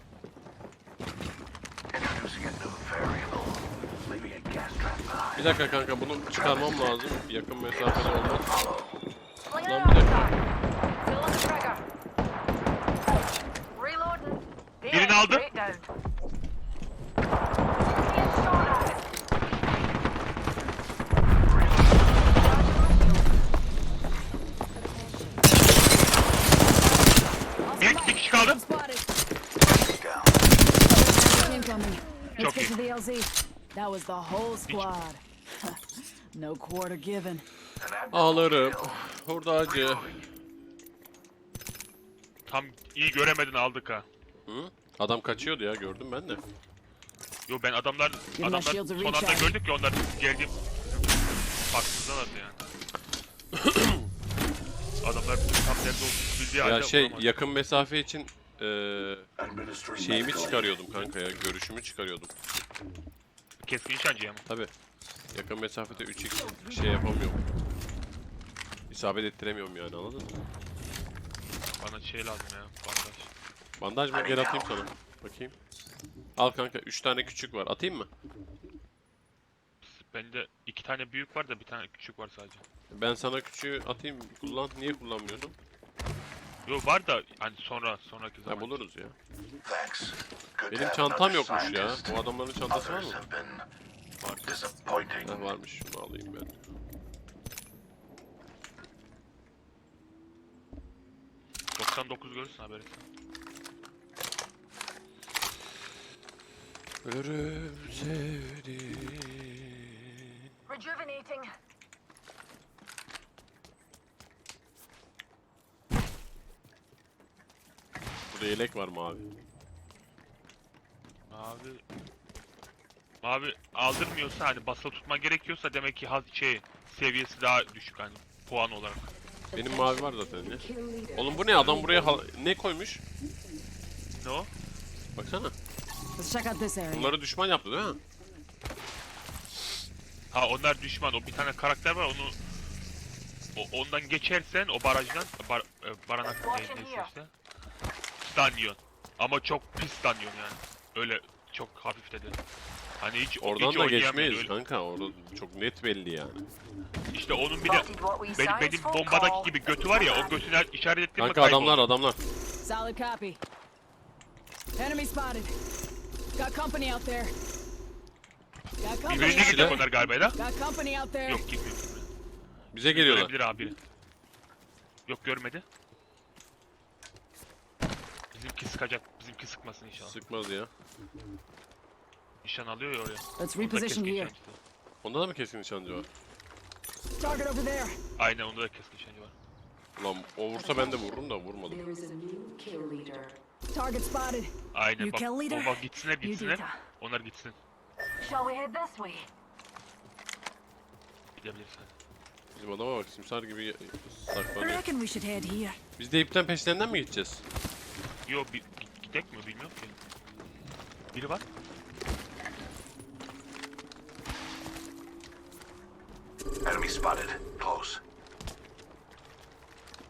Bir dakika kanka bunu çıkarmam lazım. Yakın mesafede olmaz. Lan bir dakika. Birini aldım. Bir, bir kişi kaldı. Çok iyi. That was the whole squad. No quarter given. Kill. Hurdacı. Tam iyi göremedin aldık ha. Hı? Adam kaçıyordu ya gördüm ben de. Yo ben adamlar adamlar son anda gördük ki onlar geldi. Farksızdan yani. adamlar tam nerede olduğumuzu bildiği halde Ya şey vuramadı. yakın mesafe için eee şeyimi çıkarıyordum kanka ya. Görüşümü çıkarıyordum. Keskin nişancıya mı? Tabi. Yakın mesafede 3x şey yapamıyorum. İsabet ettiremiyorum yani anladın mı? Bana şey lazım ya. Bandaj. Bandaj mı? Gel atayım sana. Bakayım. Al kanka 3 tane küçük var. Atayım mı? Bende iki tane büyük var da bir tane küçük var sadece. Ben sana küçüğü atayım. Kullan. Niye kullanmıyorsun? Yo var da hani sonra sonraki Ha zaman. buluruz ya. Good to Benim çantam yokmuş ya. Bu adamların çantası var mı? Disappointing. Ha varmış. Şunu alayım ben. Cık, 99 görürsün haberi. Ölürüm sevdiğim. Rejuvenating. Burada yelek var mavi. Abi Abi aldırmıyorsa hani basılı tutma gerekiyorsa demek ki haz şey seviyesi daha düşük hani puan olarak. Benim mavi var zaten ya. Oğlum bu ne? Adam buraya hal- ne koymuş? Ne o? Baksana. Let's check out this area. Bunları düşman yaptı değil mi? Ha onlar düşman. O bir tane karakter var onu o, ondan geçersen o barajdan bar, e, baranak ne, neyse işte. Stun yiyorsun. Ama çok pis stun yiyorsun yani. Öyle çok hafif dedi. Hani hiç Oradan hiç da geçmeyiz öyle. kanka. Orada çok net belli yani. İşte onun bir de benim, benim bombadaki gibi götü var ya o götünü işaret ettiğim Kanka adamlar adamlar. Solid copy. Enemy spotted. Got company out there. Got company Birbirine out gidecek onlar galiba da. Got company out there. Yok gitmiyor. Bize geliyorlar. Görebilir abi. Yok görmedi. Bizimki sıkacak. Bizimki sıkmasın inşallah. Sıkmaz ya. Nişan alıyor ya oraya. Let's Onda reposition here. Onda da mı keskin nişancı var? Target over there. Aynen onda da keskin nişancı var. Ulan o vursa ben de vururum da vurmadım. There is a new kill leader. Target spotted. Aynen You bak. kill leader, Bomba gitsinler you gitsinler. Onlar gitsin. Shall we head this way? Gidebilirsin. Bizim adama bak simsar gibi I saklanıyor. reckon we should head here. Biz de ipten peşlerinden mi gideceğiz? Yo bir, gi- gidek mi bilmiyorum ki. Biri var. Spotted. Close.